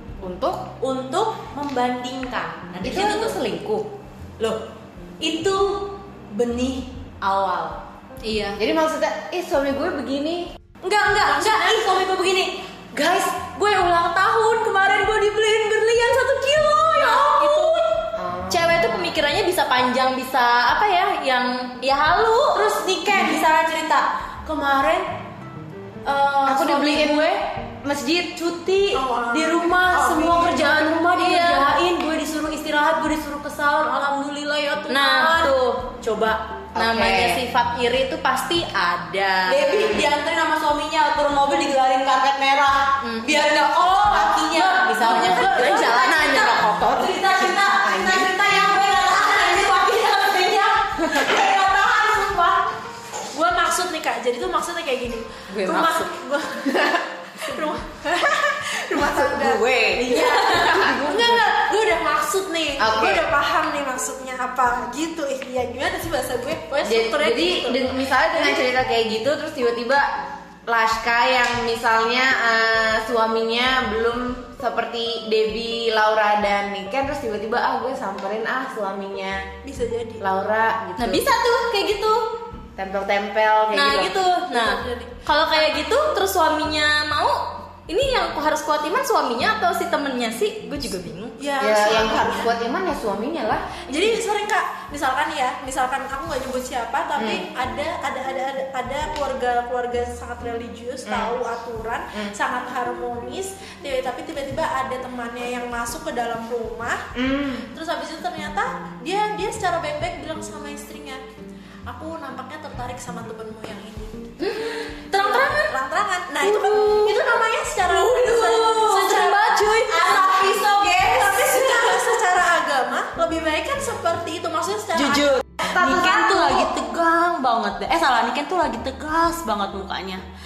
Untuk untuk membandingkan. Nah, di Itu situ itu tuh selingkuh. Loh, itu benih awal. Iya. jadi maksudnya, eh suami gue begini. Enggak, enggak, enggak. Ih, suami gue begini. Guys, gue ulang tahun kemarin gue dibeliin berlian satu kilo ya ampun. Oh. Cewek tuh pemikirannya bisa panjang, bisa apa ya, yang ya halu. Terus Niken misalnya cerita kemarin eh, Aku suami dibeliin gue masjid. cuti Oh, di rumah oh, semua iya. kerjaan rumah Iya. dikerjain gue disuruh istirahat gue disuruh ke sahur alhamdulillah ya Tuhan Nah, tuh. coba Oke. Namanya sifat iri itu pasti ada. Debbie dianterin sama suaminya turun mobil digelarin karpet merah Hmm. biar nggak oh kakinya misalnya kan Jalan jalanan aja nggak kotor. cerita cerita cerita cerita yang gue nggak tahan ini kakinya kakinya gue nggak tahan sumpah gue maksud nih kak jadi tuh maksudnya kayak gini Gue rumah maksud. gua- rumah rumah tangga Gue. iya enggak enggak gue udah maksud nih Oke. gue udah paham nih maksudnya apa gitu eh iya gimana sih bahasa gue pokoknya Jadi, strukturnya jadi gitu. deng- misalnya dengan cerita kayak gitu, terus tiba-tiba Laska yang misalnya eh, suaminya belum seperti Debbie, Laura dan Niken, terus tiba-tiba ah gue samperin ah suaminya bisa jadi Laura gitu. Nah, bisa tuh kayak gitu. Tempel-tempel kayak nah gitu. gitu nah kalau kayak gitu terus suaminya mau ini yang aku harus kuat iman suaminya atau si temennya sih gue juga bingung ya, Ya sih. yang harus kuat iman ya suaminya lah. jadi sering kak misalkan ya misalkan aku nggak nyebut siapa tapi ada ada ada ada ada keluarga keluarga sangat religius tahu aturan sangat harmonis tiba- tapi tiba-tiba ada temannya yang masuk ke dalam rumah terus habis itu ternyata dia dia secara baik-baik bilang sama istrinya aku nampaknya tertarik sama temenmu yang ini terang-terangan terang-terangan nah itu kan itu namanya secara Waduh, serem banget, cuy. asal pisau guys tapi secara secara agama mah lebih baik kan seperti itu maksudnya secara Jujur. Status Niken tuh aku. lagi tegang banget deh. Eh salah Niken tuh lagi tegas banget mukanya.